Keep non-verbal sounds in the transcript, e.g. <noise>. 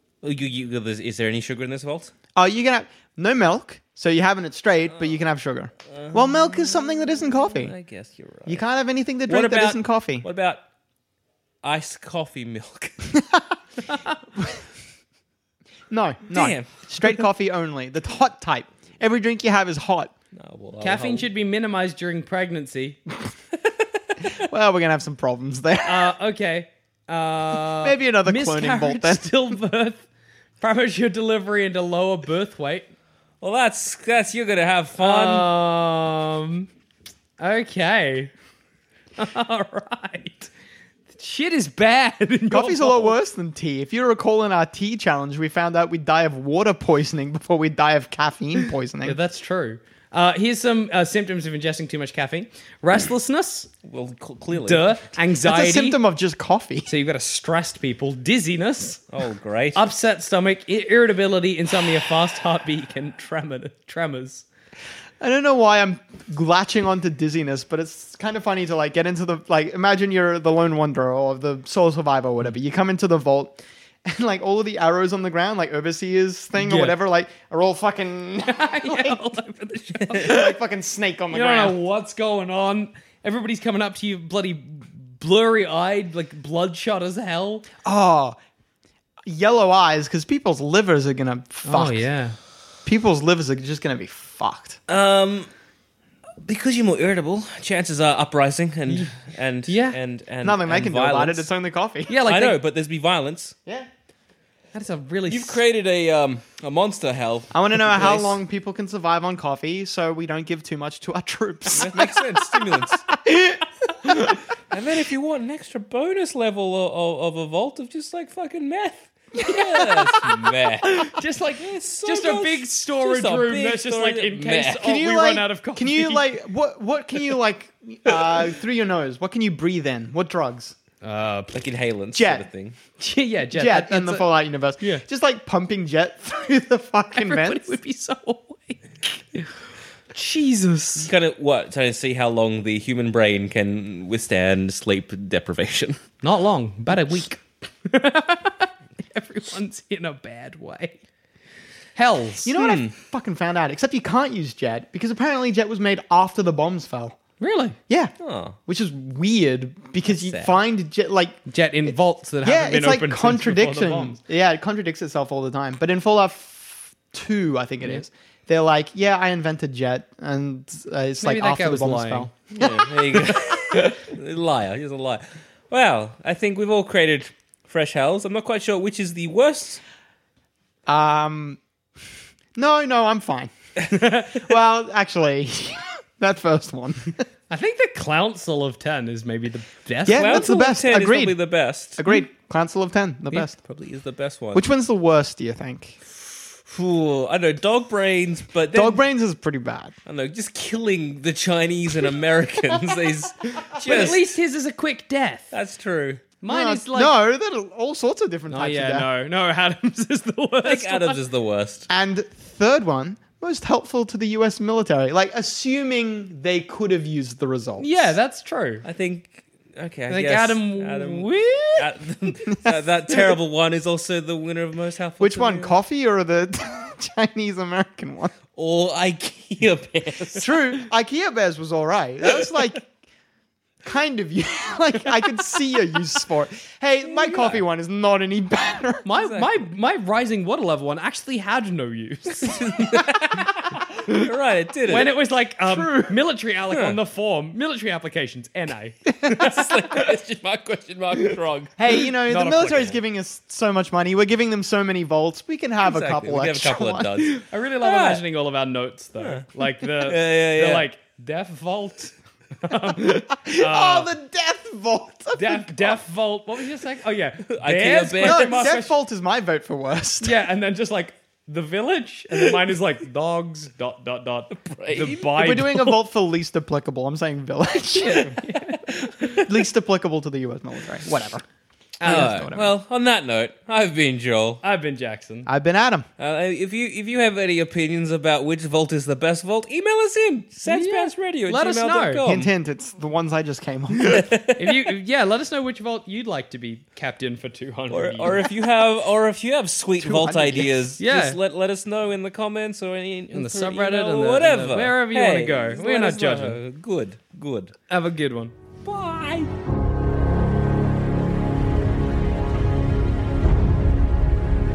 Oh, you, you, there's- is there any sugar in this vault? Oh, you can have no milk, so you're having it straight, but you can have sugar. well, milk is something that isn't I coffee. guess you're right. You can't have anything to drink that isn't coffee. What about iced coffee milk? <laughs> No, no. Damn. Straight coffee only. The hot type. Every drink you have is hot. No, well, I'll- Caffeine I'll- should be minimized during pregnancy. Well, we're gonna have some problems there. Uh, okay. Uh, Maybe another cloning miscarriage, <laughs> <laughs> bolt then. stillbirth, premature delivery, and a lower birth weight. Well, that's that's you're gonna have fun. Um. Okay. <laughs> All right. Shit is bad. in Coffee's a Cornwall. lot worse than tea. If you recall in our tea challenge, we found out we'd die of water poisoning before we'd die of caffeine poisoning. Yeah, that's true. Uh, here's some uh, symptoms of ingesting too much caffeine: restlessness, well, c- clearly. duh, That's anxiety. a symptom of just coffee. So you've got a stressed people, dizziness, Oh, great. upset stomach, I- irritability, insomnia, fast heartbeat, and tremor, tremors. I don't know why I'm latching onto dizziness, but it's kind of funny to like get into the like imagine you're the lone wanderer or the sole survivor or whatever. You come into the vault <laughs> and like all of the arrows on the ground, like overseers thing or Yeah. whatever, like are all fucking <laughs> <laughs> Yeah, all over the shop. like fucking snake on the You don't know ground. what's going on. Everybody's coming up to you, bloody blurry-eyed, like bloodshot as hell. Oh, yellow eyes because people's livers are Oh, gonna fuck. people's livers are just gonna be fucked. Um, because you're more irritable, chances are uprising and and Yeah. and and Nothing they and can do about violence. it. It's only coffee. yeah. Like I they- know, but there's be violence. <laughs> yeah. that's a really You've created a um a monster hell. I want to know how Nice. long people can survive on coffee, so we don't give too much to our <laughs> troops. That makes sense. <laughs> Stimulants. and then if you want an extra bonus level of, of, of a vault of just like fucking meth. Yes, meth. just like so just a much- big storage just a room big that's just like storage- in case Meh. oh, we like, run out of coffee. Can you like what? What can you like <laughs> uh, through your nose? What can you breathe in? What drugs? uh, Like inhalants Jet. sort of thing. <laughs> yeah, Jet, Jet that- in the that's a- Fallout universe. Yeah. just like pumping jet <laughs> through the fucking <laughs> Everybody vents. would be so awake. <laughs> Jesus. Kind of what trying to see how long the human brain can withstand sleep <laughs> deprivation. Not long, about a <laughs> week. Everyone's in a bad way. Hells. You know what Hmm. I fucking found out? Except you can't use jet because apparently jet was made after the bombs fell. really? Yeah, Oh. which is weird because you sad. find jet like Jet in vaults that yeah, haven't been it's like opened since before the contradiction. bombs. Yeah, it contradicts itself all the time. But in Fallout f- Two, I think it is, they're like, yeah, I invented jet, and uh, it's Maybe like that after guy the was bomb lying. spell. There you go. <laughs> liar. He's a liar. Well, I think we've all created fresh hells. I'm not quite sure which is the worst. Um, no, no, I'm <laughs> fine. well, actually, <laughs> that first one. I think the Council of Ten is maybe the best. Yeah. one. That's the Council of best. 10 is Agreed. probably the best. Agreed. Council of Ten, the best. Probably is the best one. Which one's the worst? Do you think? Ooh, I don't know dog brains, but then, Dog brains is pretty bad. I don't know just killing the Chinese <laughs> and Americans is just But at least his is a quick death. that's true. Mine no, is like no, there are all sorts of different Oh types yeah, of death. no, no. Adams <laughs> is the worst. I think Adams one. is the worst. And third one, most helpful to the U.S. military. Like assuming they could have used the <laughs> results. Yeah, that's true. I think okay. I I think guess Adam. Adam Wee- Ad- that, <laughs> that terrible one is also the winner of most helpful. Which to one, the- coffee or the <laughs> Chinese American one? Or IKEA <laughs> bears. True, IKEA bears was all right. That was like kind of you. <laughs> like I could see a use for it. Hey, my coffee one is not any better. My my my rising water level one actually had no <laughs> use You're right, it did. <laughs> when it it was like um, military alloc on the form military applications <laughs> NA. was like question mark, <laughs> question mark, wrong. Hey, you know Not the military's applicable. giving us so much money. We're giving them so many volts. We can have a Exactly, couple we have a extra couple of ones. <laughs> duds. Yeah, I really love Yeah. imagining all of our notes though, like the <laughs> yeah, the yeah. like deaf vault, oh, the death vault. I <laughs> deaf forgot. deaf vault. What was your second? Oh yeah, I Bears, can't question bear- No, mark, death question- vault is my vote for worst. Yeah, and then just like the village, and then mine is like dogs dot dot <laughs> dot. The Bible. We're doing a vault for least applicable. I'm saying <laughs> village. <laughs> least applicable to the U.S. military. Whatever. Alright, Uh, well, on that note, I've been Joel. I've been Jackson. I've been Adam. Uh, if you if you have any opinions about which vault is the best vault, email us in sanspantsradio. Let us know. Oh. Hint, hint. It's the ones I just came up <laughs> with. if you yeah, let us know which vault you'd like to be captain for two Or, hundred. or if you have or if you <laughs> have sweet vault 200 <laughs> ideas, Yeah. just let, let us know in the comments or any in the through subreddit email and or the- whatever and the- wherever you wanna go. just We're let not us know. judging. Good, good. have a good one. Bye.